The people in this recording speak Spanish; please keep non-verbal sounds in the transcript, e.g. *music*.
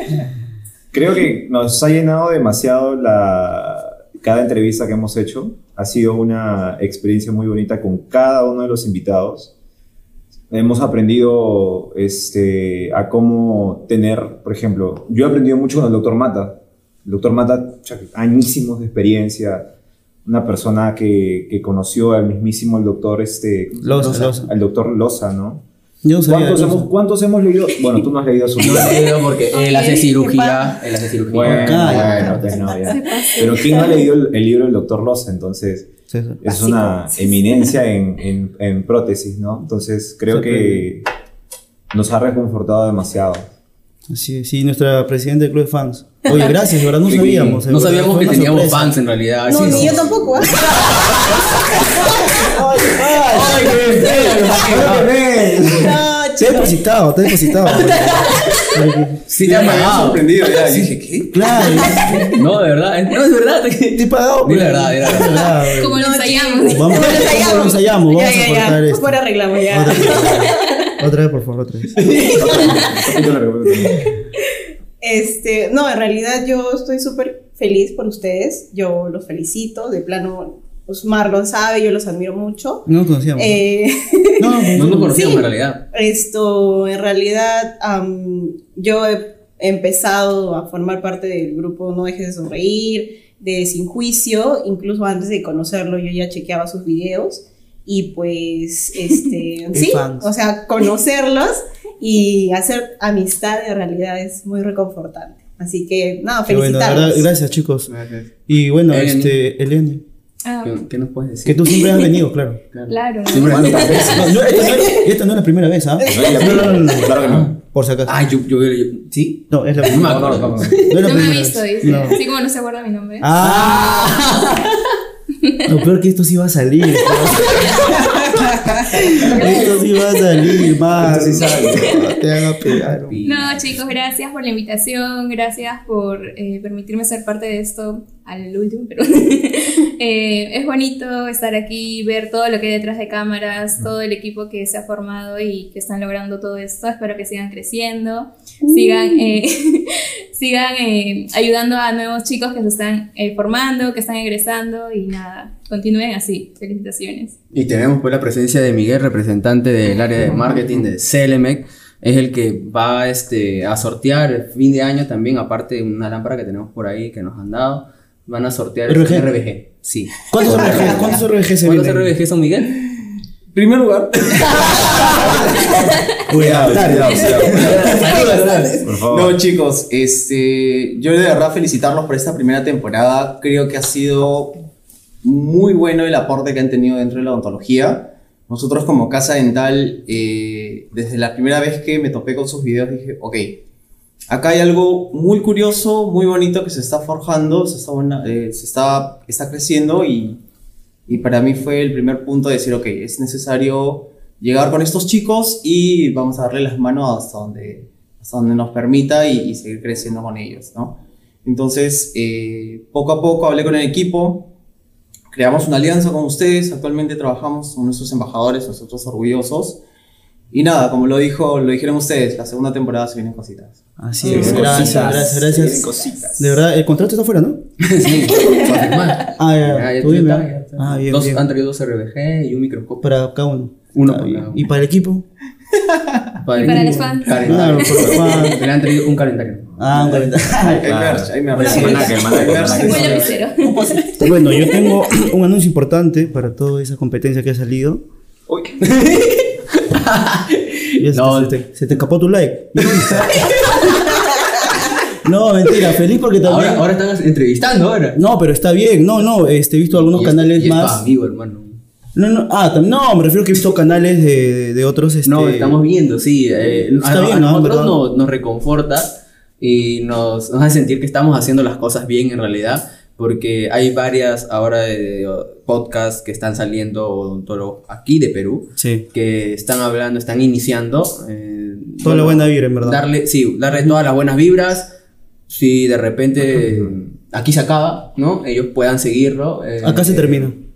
Creo que nos ha llenado demasiado la, cada entrevista que hemos hecho. Ha sido una experiencia muy bonita con cada uno de los invitados. Hemos aprendido este, a cómo tener, por ejemplo, yo he aprendido mucho con el doctor Mata. El doctor Mata, cha- añísimos de experiencia, una persona que, que conoció al mismísimo el doctor, este, ¿cómo se Loza, llama? Loza. al doctor Loza, ¿no? Yo no sabía. ¿Cuántos no hemos, sé. ¿Cuántos hemos leído? *laughs* Bueno, tú no has leído su No libro. le digo porque él hace Oye, ¿qué cirugía, pasa? él hace cirugía. *laughs* Bueno, Cállate. bueno, pues no, ya. Se pasó. Pero ¿quién no ha leído el, el libro del doctor Loza? Entonces, Sí, sí. es una eminencia en, en- en prótesis, ¿no? Entonces, creo que nos ha reconfortado demasiado. Así es, sí, nuestra presidenta del club de fans. Oye, gracias, de *laughs* verdad no Sí, sabíamos. de no verdad, sabíamos fue que una teníamos sorpresa. fans en realidad. No, sí, ni yo tampoco. ¿ah? Ay, ay, *laughs* No, Te he chicos. depositado, te he depositado. Sí, te ha pagado. claro, No, de verdad. eh, No, es verdad. te he pagado. Di la pero- verdad, di la verdad. Claro. Como lo No, ensayamos. Vamos a vamos a ensayamos, vamos Ya, ya, a ya. cortar esto. Por arreglamos ya. Otra vez. Otra vez, por favor, otra vez. Este, no, en realidad yo estoy súper feliz por ustedes. Yo los felicito. De plano, pues Marlon sabe, yo los admiro mucho. No nos conocíamos. Eh, no, no, No no, nos conocíamos Sí. en realidad. Esto, en realidad, am, yo he empezado a formar parte del grupo No Dejes de Sonreír, de Sin Juicio, incluso antes de conocerlo yo ya chequeaba sus videos y pues, *laughs* este, sí, fans. o sea, conocerlos y hacer amistad en realidad es muy reconfortante. Así que, nada, Qué bueno, de verdad, felicitarlos. gracias, chicos. Y bueno, Eleni. este, Eleni, Ah, ¿Qué, qué nos puedes que decir? tú siempre has venido, *laughs* claro. claro. Siempre- *laughs* No, no, esta, no es, esta no es la primera vez, ¿ah? No, no, no, no, Claro que no. Por si acaso. Ah, yo, yo, yo- ¿Sí? No, es la *laughs* No me primera. acuerdo. No, No, no, no. es la No me ha primera visto, vez. dice. No. *laughs* Así como no se acuerda mi nombre. *laughs* Ah. Lo peor que esto sí va a salir. ¿no? pues. Esto sí va a salir, más. Esto sí sale. Te van a pegar. ¿no? No, chicos, gracias por la invitación, gracias por eh, permitirme ser parte de esto al último, pero *laughs* eh, es bonito estar aquí, ver todo lo que hay detrás de cámaras, todo el equipo que se ha formado y que están logrando todo esto. Espero que sigan creciendo, sigan, eh, *laughs* sigan eh, ayudando a nuevos chicos que se están eh, formando, que están egresando y nada, continúen así. Felicitaciones. Y tenemos pues la presencia de Miguel, representante del área de marketing de Celemec. Es el que va este, a sortear el fin de año también, aparte de una lámpara que tenemos por ahí que nos han dado. Van a sortear este, el RBG. RBG. Sí. ¿Cuántos RBG? ¿Cuántos RBG se ¿Cuántos vienen? RBG *laughs* son, Miguel? Primer lugar. Cuidado, cuidado, cuidado. Ah, Ah, Por favor. No, chicos, este, yo de verdad felicitarlos por esta primera temporada. Creo que ha sido muy bueno el aporte que han tenido dentro de la odontología. Nosotros como Casa Dental, eh, desde la primera vez que me topé con sus videos, dije, ok, acá hay algo muy curioso, muy bonito que se está forjando, se está, buena- eh, se está, está creciendo y, y para mí fue el primer punto de decir, ok, es necesario llegar con estos chicos y vamos a darle las manos hasta donde, hasta donde nos permita y, y seguir creciendo con ellos, ¿no? Entonces, eh, poco a poco hablé con el equipo, creamos una alianza con ustedes, actualmente trabajamos con nuestros embajadores, nosotros orgullosos. Y nada, como lo dijo, lo dijeron ustedes, la segunda temporada se vienen cositas. Así es, Sí, gracias, cositas. gracias, gracias. Sí, cositas. De verdad, el contrato está afuera, ¿no? sí, para firmar. Ah, Ah, ya, ya ya. Tú dime. está, ya está. Ah, bien, dos, bien. Han traído dos RBG y un microscopio. Para cada uno. Uno Está por bien. cada uno. ¿Y para el equipo? Y para los fans. Claro, Calendario. Ah, por los fans. *laughs* Le han traído un calendario. Ah, un calendario. *laughs* Hay Claro. Pues merch, hay merch. Sí, manda que, manda que, manda que. Fue el lapicero. Bueno, yo *laughs* tengo un anuncio importante para toda esa competencia que ha salido. Uy. *laughs* Ya se- No. se, te, se te escapó tu like. *laughs* no, mentira, feliz porque también. Ahora, ahora están entrevistando ahora. No, pero está bien. No, no, este, he visto algunos Y es- canales y es pa' más. amigo, hermano. No, no, ah, tam- no, me refiero que he visto canales de, de- de otros. Este, No, estamos viendo, sí. eh, Está a- a, bien, a ¿no? nosotros ¿Verdad? nos, nos reconforta y nos, nos hace sentir que estamos haciendo las cosas bien en realidad, porque hay varias ahora de, de podcasts que están saliendo odontólogos aquí de Perú, Sí. que están hablando, están iniciando. eh, Toda la buena vibra, en verdad. Darle, sí, darle todas las buenas vibras. Si de repente aquí se acaba, ¿no? Ellos puedan seguirlo. eh, Acá se eh, termina.